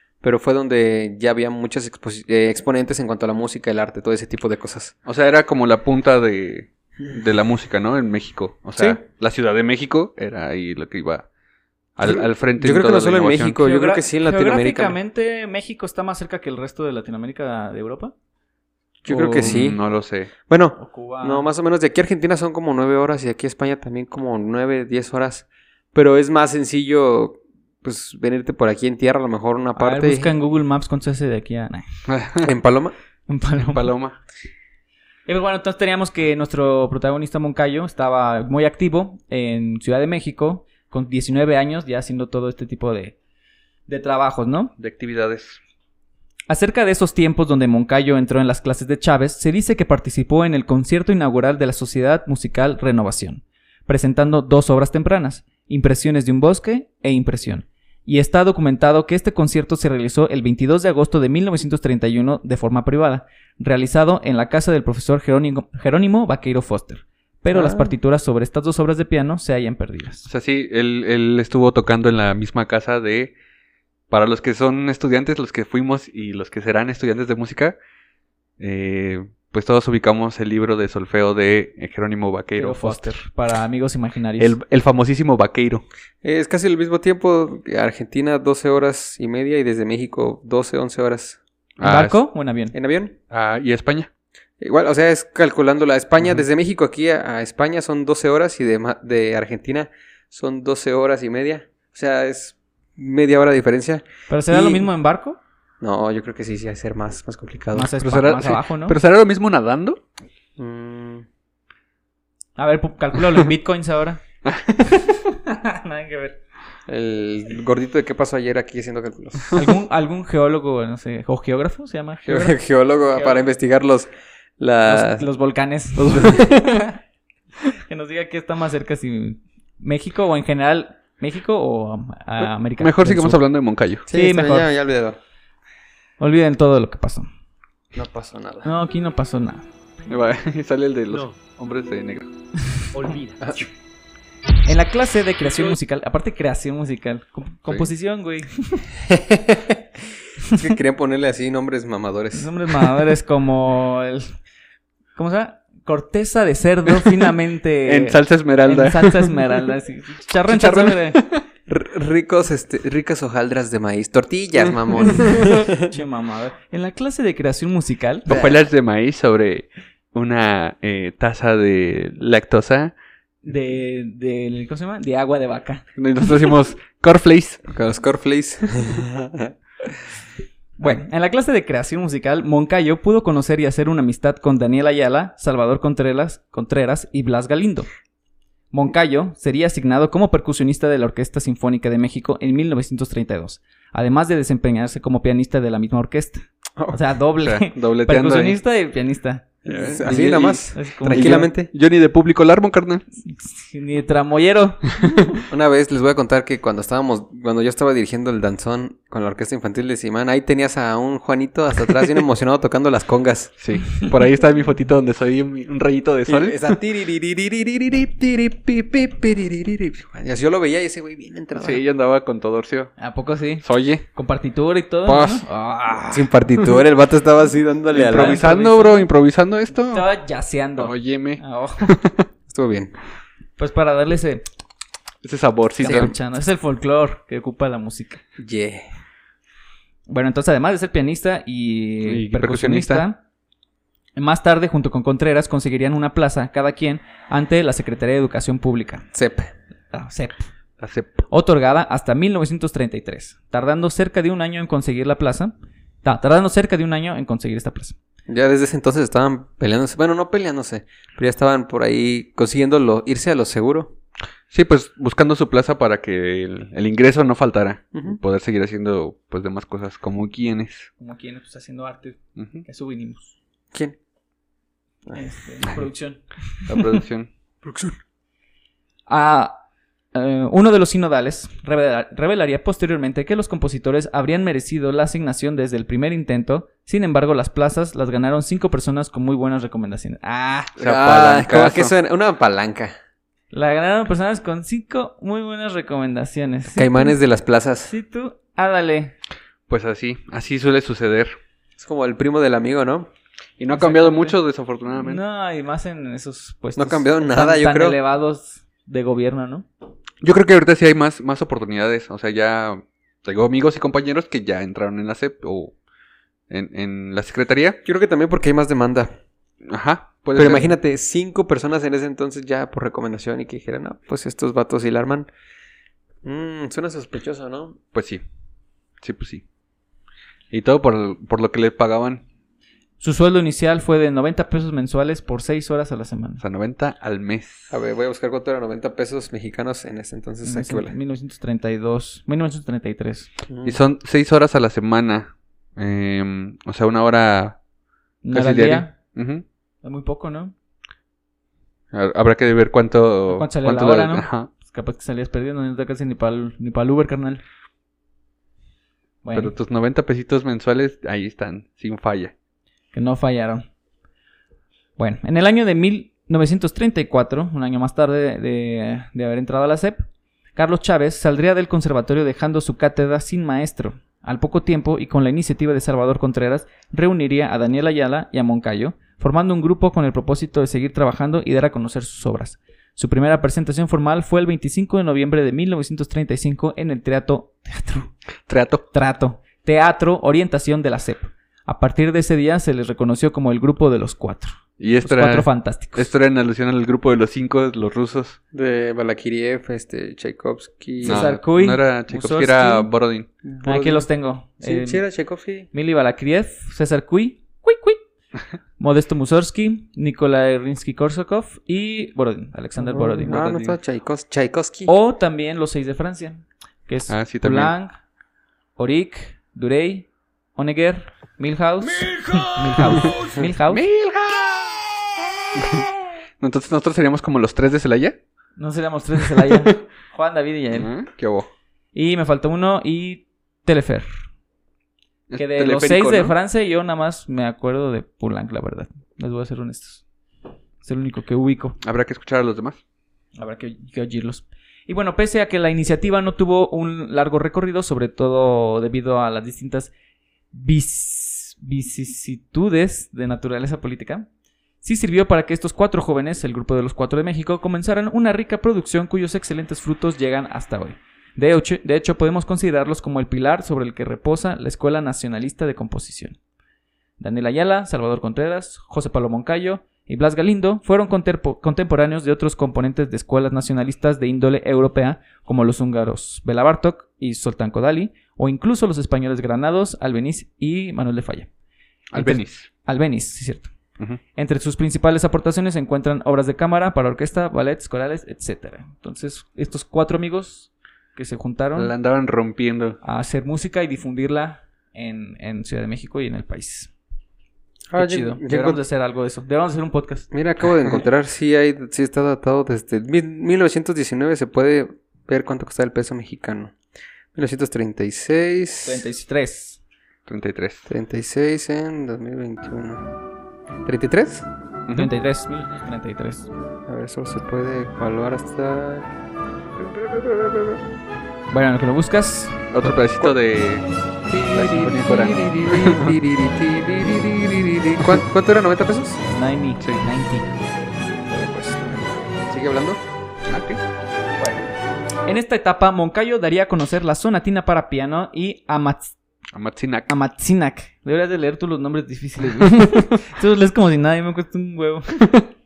Pero fue donde ya había muchos exposi- eh, exponentes en cuanto a la música, el arte, todo ese tipo de cosas. o sea, era como la punta de, de la música, ¿no? En México. O sea, Sí. la Ciudad de México era ahí lo que iba al, Yo- al frente. yo en creo que toda no la solo en innovación. México. yo creo que sí en Latinoamérica. Geográficamente, México está más cerca que el resto de Latinoamérica de Europa. Yo creo O- que sí. Oh, No lo sé. Bueno, O Cuba. No, más o menos de aquí a Argentina son como nueve horas y de aquí a España también como nueve, diez horas. Pero es más sencillo, pues, venirte por aquí en tierra, a lo mejor una A ver, parte busca en Google Maps cuánto se hace de aquí a. nah, en Paloma. en Paloma. Paloma. Y pues bueno, entonces teníamos que nuestro protagonista Moncayo estaba muy activo en Ciudad de México, con 19 años, ya haciendo todo este tipo de, de trabajos, ¿no? de actividades. Acerca de esos tiempos donde Moncayo entró en las clases de Chávez, se dice que participó en el concierto inaugural de la Sociedad Musical Renovación, presentando dos obras tempranas, Impresiones de un bosque e Impresión. Y está documentado que este concierto se realizó el 22 de agosto de 1931 de forma privada, realizado en la casa del profesor Jerónimo, Jerónimo Vaqueiro Foster. Pero las Ah. partituras sobre estas dos obras de piano se hallan O perdidas. sea, sí, él, él estuvo tocando en la misma casa de... Para los que son estudiantes, los que fuimos y los que serán estudiantes de música, eh, pues todos ubicamos el libro de solfeo de eh, Jerónimo Vaqueiro Vaqueiro Foster. Para amigos imaginarios. El, el famosísimo Vaqueiro. Es casi el mismo tiempo. Argentina 12 horas y media y desde México 12, 11 horas ¿En barco o en avión? en avión. Ah, y España. Igual, o sea, es calculando la España, Ujú. desde México aquí a, a España son 12 horas y de, ma- de Argentina son 12 horas y media. O sea, es media hora de diferencia. ¿Pero será Y- lo mismo en barco? No, yo creo que sí, sí, va a ser más, más complicado. Más, espa- Pero será- más sí, abajo, ¿no? ¿Pero será lo mismo nadando? Mm, A ver, pu- calcúlalo en bitcoins ahora. Nada que ver. el gordito de qué pasó ayer aquí haciendo cálculos. ¿Algún, algún geólogo, no sé, o geógrafo se llama? ¿Geógrafo? Geólogo ah, para investigar los... las- Los, Ah. los volcanes. que nos diga qué está más cerca, si México o en general México o um, a- América. Mejor del sigamos Sur. hablando de Moncayo. sí, está bien, mejor. Ya, ya olvidado. Olviden todo lo que pasó. No pasó nada. No, aquí no pasó nada. Y sale el de los No, hombres de negro. olvida. En la clase de creación musical, aparte creación musical, com- composición, güey. es que querían ponerle así nombres mamadores. Nombres mamadores como el. ¿Cómo se llama? Corteza de cerdo finamente. Eh, en salsa esmeralda. En salsa esmeralda, sí. Chicharrón, Chicharrón. chicharrón. R- ricos, este, ricas hojaldras de maíz. Tortillas, mamón. Che mamada. En la clase de creación musical, Con pelas de maíz sobre una eh, taza de lactosa. de, de, ¿cómo se llama? De agua de vaca. Y Nosotros decimos cornflakes. Con los corflays. Bueno, en la clase de creación musical, Moncayo pudo conocer y hacer una amistad con Daniel Ayala, Salvador Contreras, Contreras y Blas Galindo. Moncayo sería asignado como percusionista de la Orquesta Sinfónica de México en 1932, además de desempeñarse como pianista de la misma orquesta. O sea, O sea, doble. dobleteando ahí. Percusionista y pianista. Ya ves. así Y- nada y- más. Es como- Tranquilamente. Yo ni de público largo, carnal. Ni tramoyero. Una vez les voy a contar que cuando estábamos, cuando yo estaba dirigiendo el danzón con la orquesta infantil de Simán, ahí tenías a un Juanito hasta atrás bien emocionado tocando las congas. Sí. Por ahí está mi fotito donde soy un, un rayito de sol. Esa tiriririririririp, tiripipipiriririp. Y así yo lo veía y ese güey bien entrado. Sí, yo andaba con todo Orcio. ¿A poco sí? Oye. Con partitura y todo. Pues. ¿no? Ah, Sin partitura, el vato estaba así dándole a la... Improvisando, bro, improvisando esto. Estaba yaceando. Óyeme. Ah, oh. Estuvo bien. Pues para darle ese Ese saborcito. capuchano. Es el folclore que ocupa la música. Yeah. Bueno, entonces además de ser pianista y, Y percusionista, más tarde junto con Contreras conseguirían una plaza cada quien ante la Secretaría de Educación Pública, Sep. la SEP, Hace- otorgada hasta 1933, tardando cerca de un año en conseguir la plaza. ta- tardando cerca de un año en conseguir esta plaza. Ya desde ese entonces estaban peleándose. Bueno, no peleándose, pero ya estaban por ahí consiguiendo lo- irse a lo seguro. Sí, pues buscando su plaza para que el, el ingreso no faltara. Ujú. Poder seguir haciendo, pues, demás cosas como quienes. Como quien está haciendo arte, Ujú. eso vinimos. ¿Quién? Ah. este, producción. La producción. a eh, uno de los sinodales revela- revelaría posteriormente que los compositores habrían merecido la asignación desde el primer intento, sin embargo las plazas las ganaron cinco personas con muy buenas recomendaciones. Ah, O sea, Ah, palancazo. como que suena- una palanca. la ganaron personas con cinco muy buenas recomendaciones. Sí, Caimanes de las plazas. Sí, tú, ándale. Pues así, así suele suceder. Es como el primo del amigo, ¿no? Y no ha cambiado Exactamente. mucho, desafortunadamente. No, y más en esos puestos. Ah, No ha cambiado tan- nada, yo tan creo. elevados de gobierno, ¿no? Yo creo que ahorita sí hay más, más oportunidades. O sea, ya tengo amigos y compañeros que ya entraron en la SEP o en, en la secretaría. Yo creo que también porque hay más demanda. Ajá. puede Pero ser. imagínate, cinco personas en ese entonces ya por recomendación y que dijeran, no, pues estos vatos sí la arman. Mm, suena sospechoso, ¿no? Pues sí. Sí, pues sí. Y todo por, por lo que le pagaban. Su sueldo inicial fue de 90 pesos mensuales por 6 horas a la semana. O sea, 90 al mes. A ver, voy a buscar cuánto era 90 pesos mexicanos en ese entonces. aquí, vale. En 1932, 1933. Y son 6 horas a la semana. Em, o sea, una hora Una casi al diaria. día, Ujú. es muy poco, ¿no? Ha- Habrá que ver cuánto... ¿Cuánto sale la da- hora, no? Ajá. Pues capaz que salías perdiendo, no te casi ni para ni para el Uber, carnal. Bueno, Pero tus 90 pesitos mensuales, ahí están, sin falla. que no fallaron. Bueno, en el año de 1934, un año más tarde de, de haber entrado a la SEP, Carlos Chávez saldría del conservatorio dejando su cátedra sin maestro. Al poco tiempo, y con la iniciativa de Salvador Contreras, reuniría a Daniel Ayala y a Moncayo, formando un grupo con el propósito de seguir trabajando y dar a conocer sus obras. Su primera presentación formal fue el 25 de noviembre de 1935 en el Teatro, teatro Trato. Trato, Teatro Orientación de la SEP. A partir de ese día se les reconoció como el grupo de los cuatro. Y Los esto era, Pues cuatro fantásticos. esto era en alusión al grupo de los cinco, los rusos. De Balakiriev, este, Tchaikovsky. César no, Cuy, no era Tchaikovsky, era Mussorgsky. Borodin. Borodin. Aquí los tengo. Sí, Eh, sí era Tchaikovsky. Mili Balakriev, César Cui, Cui, Cui, Modesto Mussorgsky, Nikolai Rinsky-Korsakov y Borodin, Alexander Oh, Borodin. No, Ah, no Borodin. estaba Tchaikos- Tchaikovsky. O también los seis de Francia, que es Ah, sí, también. Poulenc, Oric, Durey, Honegger, Milhouse, Milhouse, Milhouse, Entonces nosotros seríamos como los tres de Celaya. no seríamos tres de Celaya, Juan, David y él. Ajá, Qué hubo. Y me faltó uno y Telefer. Es Que de los seis teleférico, de ¿no? Francia, yo nada más me acuerdo de Poulenc, la verdad. Les voy a ser honestos. Es el único que ubico. Habrá que escuchar a los demás. Habrá que, que oírlos. Y bueno, pese a que la iniciativa no tuvo un largo recorrido, sobre todo debido a las distintas vis- vicisitudes de naturaleza política, sí sirvió para que estos cuatro jóvenes, el grupo de los cuatro de México, comenzaran una rica producción cuyos excelentes frutos llegan hasta hoy. De hecho, de hecho, podemos considerarlos como el pilar sobre el que reposa la Escuela Nacionalista de Composición. Daniel Ayala, Salvador Contreras, José Pablo Moncayo y Blas Galindo fueron conterpo- contemporáneos de otros componentes de escuelas nacionalistas de índole europea, como los húngaros Bela Bartok y Soltán Kodali, o incluso los españoles Granados, Albeniz y Manuel de Falla. Albeniz. Albeniz, sí, cierto. Ujú. Entre sus principales aportaciones se encuentran obras de cámara para orquesta, ballets, corales, etc. Entonces, estos cuatro amigos que se juntaron La andaban rompiendo. a hacer música y difundirla en, en Ciudad de México y en el país. Qué Ah, ya- chido. ya Deberíamos encont- de hacer algo de eso. Deberíamos de hacer un podcast. Mira, acabo de encontrar, sí, hay, sí está datado desde mil- 1919, se puede ver cuánto costaba el peso mexicano. 1936. 33. 33. 36 en 2021. ¿33? Ujú. 33. 1933. A ver, solo se puede evaluar hasta... Bueno, en lo que lo buscas. Otro pedacito de... La sinfonía coral. ¿Cuán- ¿Cuánto, era? ¿90 pesos? 90. Sí. 90. pues, ¿Sigue hablando? En esta etapa, Moncayo daría a conocer la sonatina para piano y Amatz- Amatzinak. Amatzinak. Deberías de leer tú los nombres difíciles. güey. Tú los lees como si nadie me cuesta un huevo.